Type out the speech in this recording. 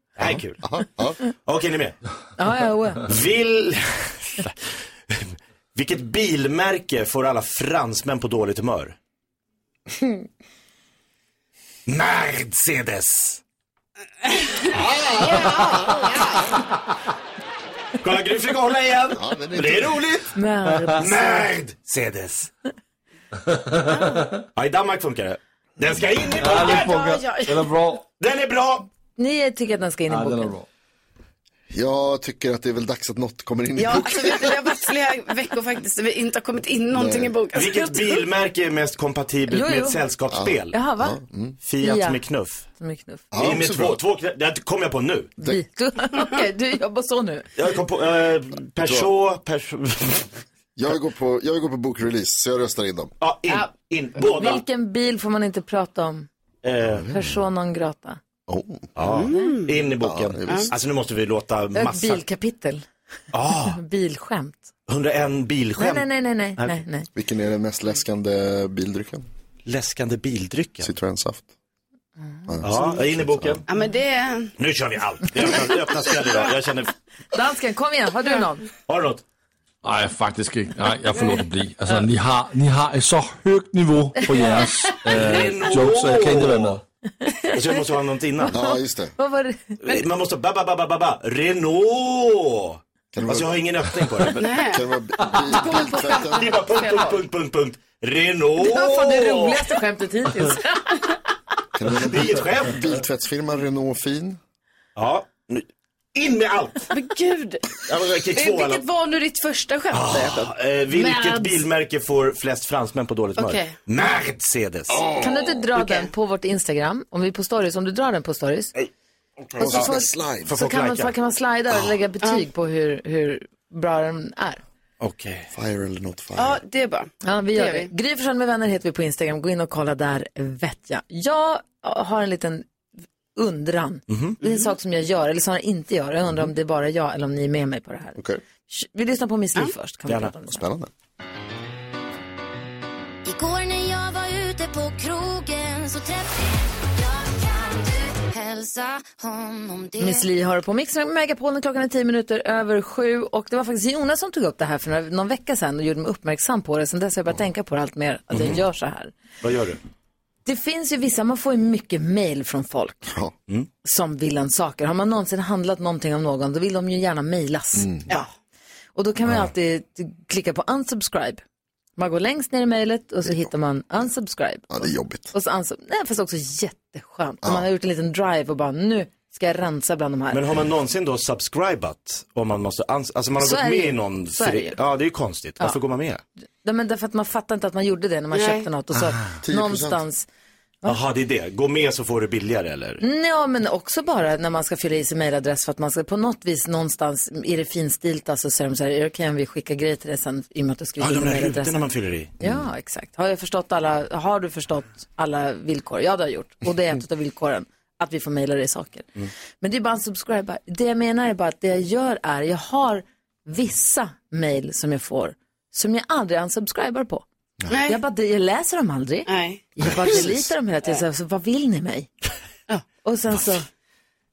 Det här är kul. Okej, ni är med? Ja, ja, ja. Vill... Vilket bilmärke får alla fransmän på dåligt humör? Mercedes. Kolla, Gry försöker hålla igen. men det, är roligt. Mercedes. ja, i Danmark funkar det. Den ska in i Ja, det boken. funkar. Den är bra. Den är bra. Ni tycker att den ska in i boken? Jag tycker att det är väl dags att något kommer in i Ja, boken. alltså, vet du, det har varit flera veckor faktiskt där vi inte har kommit in någonting i boken. Vilket bilmärke är mest kompatibelt Alltså, Jo, med jo. ett sällskapsspel? Ja. Jaha, va? Ja, mm. Fiat Fiat. med knuff. Som är knuff. det är med två, två, knä- det kom jag på nu. Vi- Du- Okej, du jobbar så nu. Jag kom på, eh, Peugeot, Peugeot. jag, går på, jag går på bokrelease, så jag röstar in dem. Ja, in, in, båda. Eh, Vilken bil får man inte prata om? Person non grata. Ja, in i boken. alltså nu måste vi låta Det är ett massa... bilkapitel. Ah, Bilskämt. 101 Nej, bilskämt. nej, nej, nej, nej, nej, nej. Vilken är den mest läskande bildrycken? Läskande bildrycken? Citronsaft. Mm. Ja, in i boken. Ja, men det... Nu kör vi allt. Jag öppnar- jag öppnar spjäll idag. Jag känner, Dansken, kom igen, har du någon? har du något? Nej, faktisk ikke. Nej, jeg får lov at blive. Altså, ni har, ni har et så højt niveau på jeres øh, jokes, så jeg kan ikke være med. Jag tror jag måste ha något innan. Ja, just det. Vad var det? Man måste ba, ba, ba, ba, ba, ba. Renault! Alltså jag har ingen öppning på det. Nej. Kan det Det är bara punkt, punkt, punkt, punkt, punkt. Renault! Det var fan det roligaste skämtet hittills. Kan det Det är inget skämt. Biltvättsfirman Renault Fin. Ja, in med allt. Men gud. Ja, men, okej, Eh, två, alla. Vilket var nu ditt första skämt? Ah, eh, vilket Mercedes. bilmärke får flest fransmän på dåligt humör? Okej. Mercedes. Kan du inte dra den på vårt Instagram? Om vi är på stories, om du drar den på stories. Och så, får, Får så folk kan, man, lajka? så kan man slida och lägga betyg på hur, hur bra den är. Okej. Fire eller not fire. Ja, det är bra. Ja, vi Det gör gör det. Gry Forssell med vänner heter vi på Instagram. Gå in och kolla där, vet jag. Jag har en liten undran. Det är en sak som jag gör, eller som jag inte gör. Jag undrar om det är bara jag eller om ni är med mig på det här. Okej. Sh- Vi lyssnar på Miss Li först. Kan vi Gärna. prata om det. Spännande. Igår när jag var ute på krogen så träffade jag kan du hälsa honom det Miss Li har på Mix Megapolen klockan är 10 minuter över sju och det var faktiskt Jonas som tog upp det här för några- någon vecka sedan och gjorde mig uppmärksam på det. Sen dess har jag börjat tänka på det allt mer, att jag Mhm. gör så här. Vad gör du? Det finns ju vissa, man får ju mycket mail från folk Mm. som vill en saker. Har man någonsin handlat någonting av någon, då vill de ju gärna mailas. Mm. Ja. Och då kan man ju alltid klicka på unsubscribe. Man går längst ner i mejlet och så hittar man unsubscribe. Ja, det är jobbigt. Och så unsub... Nej, fast också jätteskönt. När Man har gjort en liten drive och bara, nu ska jag rensa bland de här. Men har man någonsin då subscribat? Om man måste, ans- alltså man har Så gått är det med ju. i någon Så är det ju. Ja, det är ju konstigt. Varför Ja. går man med? Nej, men därför att man fattar inte att man gjorde det när man Nej. köpte något och så Ah. 10%. någonstans. Jaha, det är det. Gå med så får du billigare eller? Ja, men också bara när man ska fylla i sin mejladress för att man ska på något vis någonstans, är det finstilt alltså, så är de så här, är det okej om vi skickar grejer till dig sen i och med att du Ja, skriver de in där rutorna mejladressen? man fyller i. Ja, exakt. Har jag förstått alla, har du förstått alla villkor? Ja, det har jag gjort. Och det är ett av villkoren, att vi får mejla dig saker. Mm. Men det är bara en subscribe. Det jag menar är bara att det jag gör är, jag har vissa mejl som jag får som jag aldrig unsubscribar på. Jag, bara, jag läser dem aldrig. Jag bara Precis. deletar dem hela tiden. Så, här, så, vad vill ni mig? Och sen så,